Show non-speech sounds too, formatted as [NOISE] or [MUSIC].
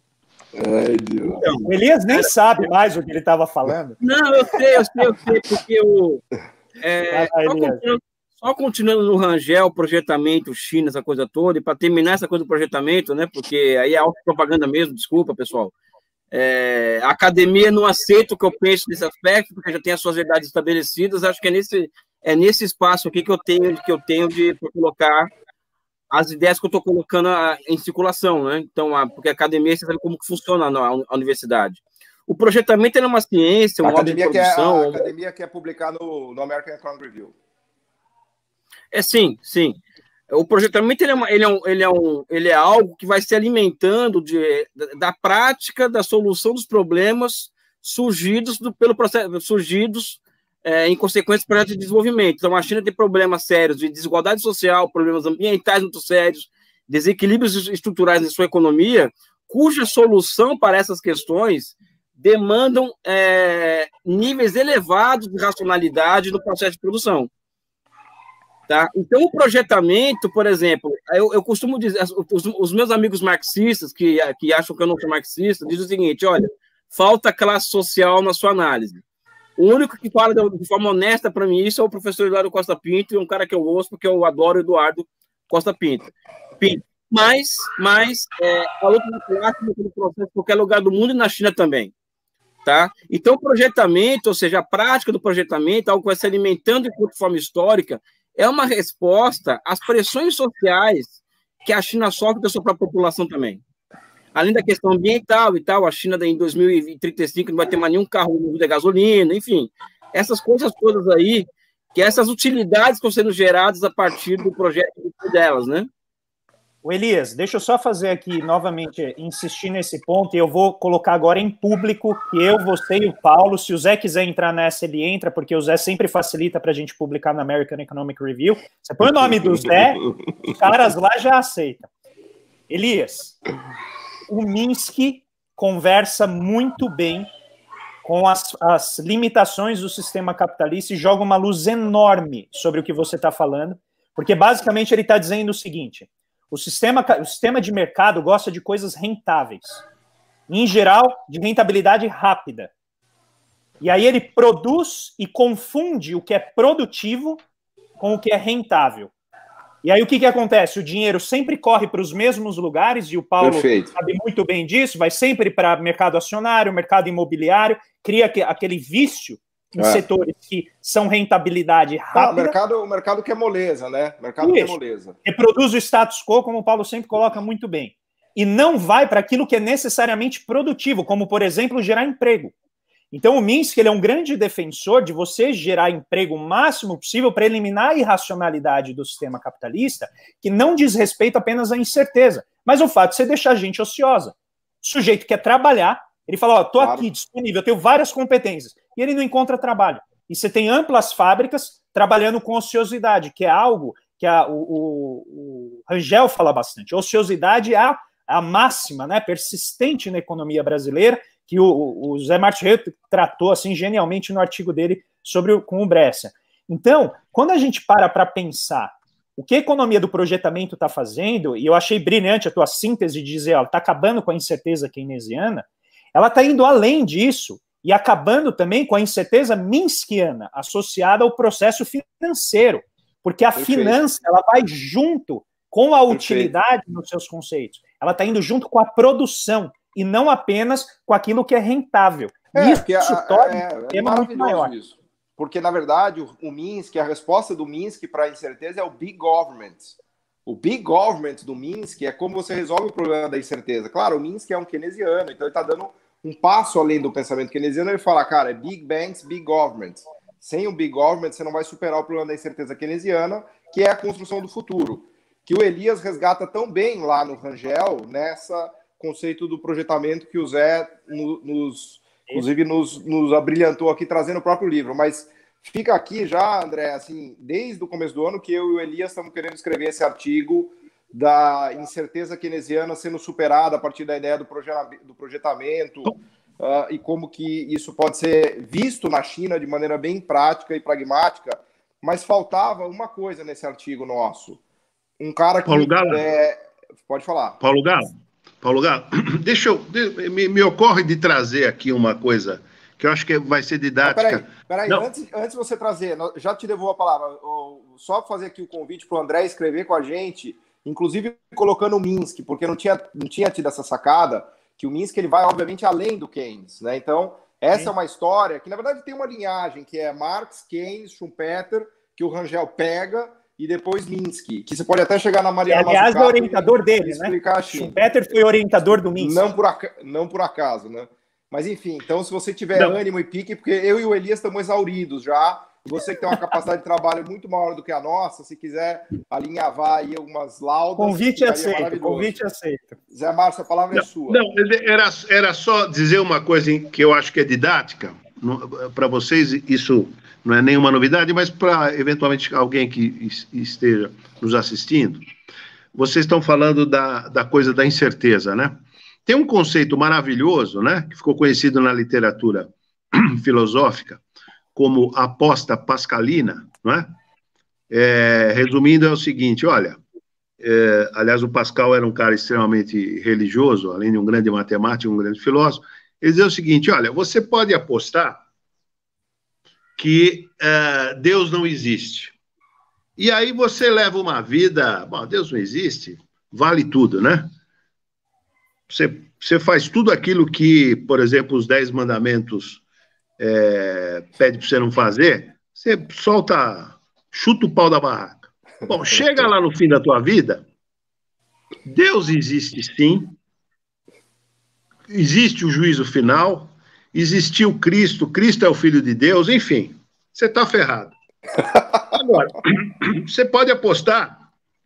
Ai, Deus. Então, o Elias nem sabe mais o que ele estava falando. Não, eu sei, eu sei, eu sei, porque o. É, só, continuando, só, continuando, no Rangel, projetamento, China, essa coisa toda, e para terminar essa coisa do projetamento, né? Porque aí é propaganda mesmo, desculpa, pessoal. É, a academia não aceita o que eu penso nesse aspecto, porque já tem as suas verdades estabelecidas. Acho que é nesse, é nesse espaço aqui que eu tenho, que eu tenho de colocar as ideias que eu estou colocando em circulação, né? Então, a, porque a academia, você sabe como que funciona a, a universidade. O projetamento é uma ciência, um modo de produção. Quer, a academia quer publicar no, no American Economic Review. É sim, sim. O projetamento ele é, uma, ele, é um, ele, é um, ele é algo que vai se alimentando de, da, prática da solução dos problemas surgidos do, pelo processo, surgidos é, em consequência do projeto de desenvolvimento. Então, a China tem problemas sérios de desigualdade social, problemas ambientais muito sérios, desequilíbrios estruturais em sua economia, cuja solução para essas questões demandam é, níveis elevados de racionalidade no processo de produção. Tá? Então, o projetamento, por exemplo, eu, eu costumo dizer, os, os, meus amigos marxistas, que, que acham que eu não sou marxista, dizem o seguinte: olha, falta classe social na sua análise. O único que fala de forma honesta para mim isso é o professor Eduardo Costa Pinto, e um cara que eu ouço porque eu adoro Eduardo Costa Pinto. Pinto. Mas, mas é, a luta classe no processo em qualquer lugar do mundo e na China também. Tá? Então, o projetamento, ou seja, a prática do projetamento, algo que vai se alimentando de forma histórica, é uma resposta às pressões sociais que a China sofre da sua própria população também. Além da questão ambiental e tal, a China em 2035 não vai ter mais nenhum carro de gasolina, enfim, essas coisas todas aí, que essas utilidades estão sendo geradas a partir do projeto delas, né? O Elias, deixa eu só fazer aqui novamente, insistir nesse ponto, e eu vou colocar agora em público que eu, você e o Paulo, se o Zé quiser entrar nessa, ele entra, porque o Zé sempre facilita para a gente publicar na American Economic Review. Você põe o nome do Zé, os caras lá já aceitam. Elias, o Minsky conversa muito bem com as, as limitações do sistema capitalista e joga uma luz enorme sobre o que você está falando, porque basicamente ele está dizendo o seguinte o sistema, o sistema de mercado gosta de coisas rentáveis. Em geral, de rentabilidade rápida. E aí ele produz e confunde o que é produtivo com o que é rentável. E aí o que, que acontece? O dinheiro sempre corre para os mesmos lugares, e o Paulo Perfeito. sabe muito bem disso, vai sempre para mercado acionário, mercado imobiliário, cria aquele vício em é. setores que são rentabilidade rápida. Ah, o, mercado, o mercado quer moleza, né? O mercado Isso. quer moleza. Reproduz o status quo, como o Paulo sempre coloca muito bem. E não vai para aquilo que é necessariamente produtivo, como, por exemplo, gerar emprego. Então, o Minsk ele é um grande defensor de você gerar emprego o máximo possível para eliminar a irracionalidade do sistema capitalista, que não diz respeito apenas à incerteza, mas o fato de você deixar a gente ociosa. O sujeito quer trabalhar, ele fala: Ó, tô claro. aqui disponível, eu tenho várias competências e ele não encontra trabalho. E você tem amplas fábricas trabalhando com ociosidade, que é algo que a, o, o, o Rangel fala bastante. Ociosidade é a, a máxima, né, persistente na economia brasileira, que o, o Zé Martins tratou assim genialmente no artigo dele sobre o, com o Brescia. Então, quando a gente para para pensar o que a economia do projetamento está fazendo, e eu achei brilhante a tua síntese de dizer, está acabando com a incerteza keynesiana, ela está indo além disso e acabando também com a incerteza minskiana associada ao processo financeiro, porque a Perfeito. finança ela vai junto com a utilidade Perfeito. nos seus conceitos. Ela está indo junto com a produção e não apenas com aquilo que é rentável. É, isso a, torna é, é, muito maior. Isso. Porque, na verdade, o, o Minsk, a resposta do Minsk para a incerteza é o big government. O big government do Minsk é como você resolve o problema da incerteza. Claro, o Minsk é um keynesiano, então ele está dando um passo além do pensamento keynesiano, ele fala, cara, é big banks, big governments. Sem o big government, você não vai superar o problema da incerteza keynesiana, que é a construção do futuro. Que o Elias resgata tão bem lá no Rangel, nessa conceito do projetamento que o Zé nos, inclusive, nos, nos abrilhantou aqui, trazendo o próprio livro. Mas fica aqui já, André, assim, desde o começo do ano que eu e o Elias estamos querendo escrever esse artigo da incerteza keynesiana sendo superada a partir da ideia do, do projetamento uh, e como que isso pode ser visto na China de maneira bem prática e pragmática, mas faltava uma coisa nesse artigo nosso. um cara que. Paulo Gala? É, pode falar. Paulo Gala? Paulo Gala, [CLEARS THROAT] deixa eu. Me, me, ocorre de trazer aqui uma coisa que eu acho que vai ser didática. Ah, peraí, peraí antes, antes de você trazer, já te devolvo a palavra. Só fazer aqui o convite para o André escrever com a gente, inclusive colocando o Minsk, porque não tinha, não tinha tido essa sacada, que o Minsk ele vai, obviamente, além do Keynes. Né? Então, essa Sim. é uma história que, na verdade, tem uma linhagem que é Marx, Keynes, Schumpeter, que o Rangel pega e depois Minsky, que você pode até chegar na Mariana que, Aliás, é orientador dele, né? Assim. Schumpeter foi orientador do Minsky. Não por, ac... não por acaso, né? Mas enfim, então se você tiver não. ânimo e pique, porque eu e o Elias estamos exauridos já, você que tem uma capacidade de trabalho muito maior do que a nossa, se quiser alinhavar aí algumas laudas. Convite aceito, convite aceito. Zé Márcio, a palavra não, é sua. Não, era, era só dizer uma coisa que eu acho que é didática, para vocês, isso não é nenhuma novidade, mas para eventualmente alguém que esteja nos assistindo, vocês estão falando da, da coisa da incerteza, né? Tem um conceito maravilhoso, né, que ficou conhecido na literatura [CLEARS THROAT] filosófica como aposta pascalina, não é? é resumindo, é o seguinte: olha, é, aliás, o Pascal era um cara extremamente religioso, além de um grande matemático, um grande filósofo. Ele dizia o seguinte: olha, você pode apostar que uh, Deus não existe. E aí você leva uma vida, bom, Deus não existe, vale tudo, né? Você, você faz tudo aquilo que, por exemplo, os Dez Mandamentos é, pede para você não fazer, você solta, chuta o pau da barraca. Bom, [LAUGHS] chega lá no fim da tua vida, Deus existe sim, existe o juízo final, existiu Cristo, Cristo é o Filho de Deus, enfim, você está ferrado. [LAUGHS] Agora, você pode apostar.